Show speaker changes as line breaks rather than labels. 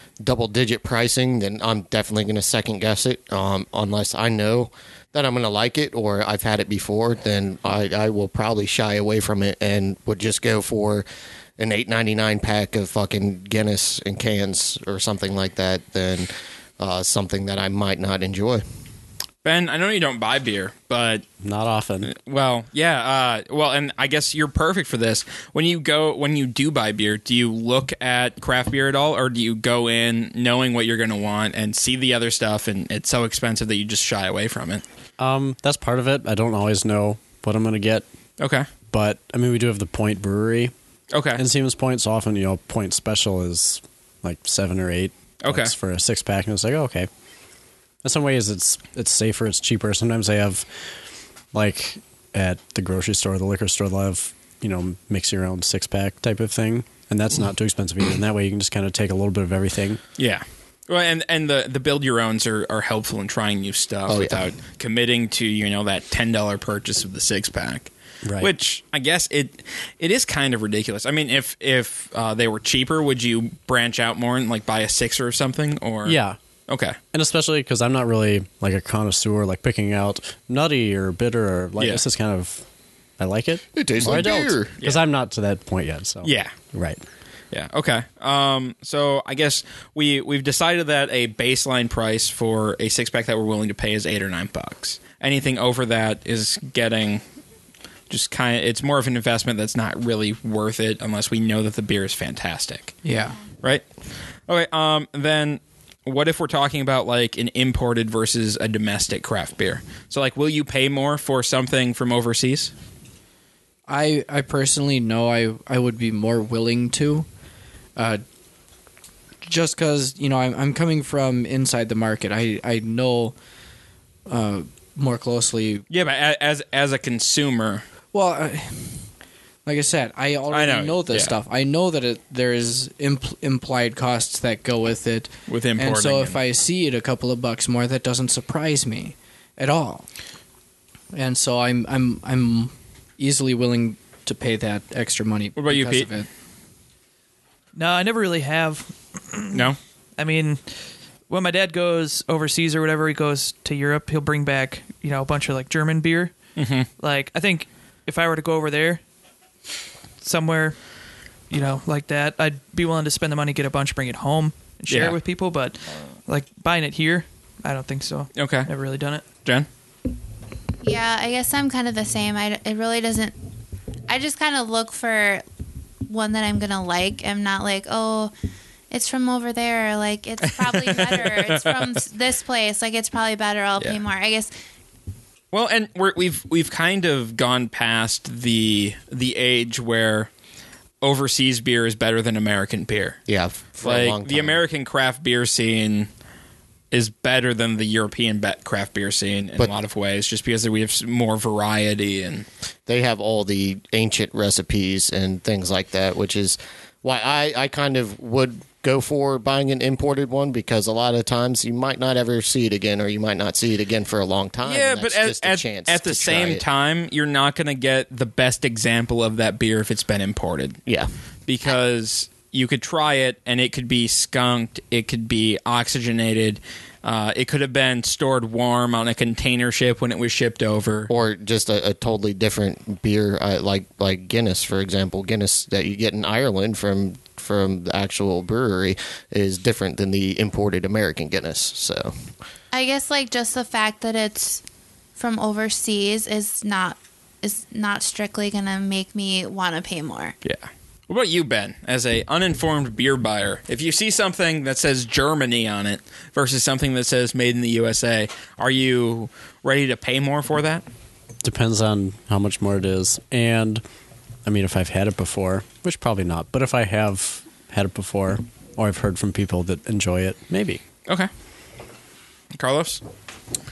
double digit pricing, then I'm definitely going to second guess it. Um, unless I know that I'm going to like it or I've had it before, then I, I will probably shy away from it and would just go for an eight ninety nine pack of fucking Guinness and cans or something like that than uh, something that I might not enjoy.
Ben, I know you don't buy beer, but
Not often.
well, yeah, uh, well, and I guess you're perfect for this. When you go, when you do buy beer, do you look at craft beer at all, or do you go in knowing what you're going to want and see the other stuff, and it's so expensive that you just shy away from it?
Um, that's part of it. I don't always know what I'm going to get,
Okay,
but I mean, we do have the Point Brewery
okay,
in Siemens Point. So often, you know, Point Special is like seven or eight.
Okay.
bucks for a six pack, and it's like oh, okay. In some ways, it's it's safer, it's cheaper. Sometimes they have like at the grocery store, the liquor store, they'll have you know mix your own six pack type of thing, and that's not too expensive either. And that way, you can just kind of take a little bit of everything.
yeah. Well, and and the the build your owns are are helpful in trying new stuff
Oh, yeah.
without committing to you know that ten dollar purchase of the six pack.
Right.
Which I guess it it is kind of ridiculous. I mean, if if uh, they were cheaper, would you branch out more and like buy a sixer or something? Or
Yeah,
okay,
and especially because I'm not really like a connoisseur, like picking out nutty or bitter or like
Yeah.
this is kind of I like it.
It tastes
or
like
I don't,
beer.
because I'm not to that point yet. So
Yeah.
right.
yeah, okay. Um, so I guess we we've decided that a baseline price for a six pack that we're willing to pay is eight or nine bucks. Anything over that is getting just kind of it's more of an investment that's not really worth it unless we know that the beer is fantastic.
Yeah.
right? Okay. Um. Then, what if we're talking about like an imported versus a domestic craft beer? So, like, will you pay more for something from overseas?
I I personally know I I would be more willing to, uh, just because you know I'm I'm coming from inside the market. I I know, uh, more closely.
Yeah, but a- as as a consumer,
Well, I, like I said, I already
know,
know, this
yeah.
stuff. I know that it, there is impl- implied costs that go with it.
With
and
importing
so if
and-
I see it a couple of bucks more, that doesn't surprise me at all. And so I'm I'm I'm easily willing to pay that extra money.
What about you,
because
Pete?
of it.
No, I never really have.
no.
I mean, when my dad goes overseas or whatever, he goes to Europe, he'll bring back, you know, a bunch of like German beer. Mm-hmm. Like, I think if I were to go over there somewhere, you know, like that, I'd be willing to spend the money, get a bunch, bring it home, and share
Yeah.
it with people. But like buying it here, I don't think so.
Okay.
Never really done it.
Jen.
Yeah, I guess I'm kind of the same. I it really doesn't. I just kind of look for one that I'm gonna like. I'm not like oh, it's from over there. Like it's probably better. it's from s- this place. Like it's probably better. I'll
Yeah.
pay more. I guess
Well, and we're, we've we've kind of gone past the the age where overseas beer is better than American beer.
Yeah, for
like
a long
the
time.
American craft beer scene is better than the European be- craft beer scene in
But-
a lot of ways, just because we have s- more variety and
they have all the ancient recipes and things like that, which is why I, I kind of would go for buying an imported one because a lot of times you might not ever see it again or you might not see it again for a long time.
yeah,
and
but
that's
at,
just a
at-
chance
at the
to try
same
it.
time, you're not going to get the best example of that beer if it's been imported.
Yeah.
because you could try it and it could be skunked, it could be oxygenated, uh, it could have been stored warm on a container ship when it was shipped over.
Or just a, a totally different beer, uh, like like Guinness, for example. Guinness that you get in Ireland from from the actual brewery is different than the imported American Guinness. So
I guess like just the fact that it's from overseas is not is not strictly gonna make me want to pay more.
Yeah. What about you, Ben? As a uninformed beer buyer, if you see something that says Germany on it versus something that says Made in the USA, are you ready to pay more for that?
Depends on how much more it is. And I mean, if I've had it before, which probably not, but if I have had it before or I've heard from people that enjoy it, maybe.
Okay. Carlos?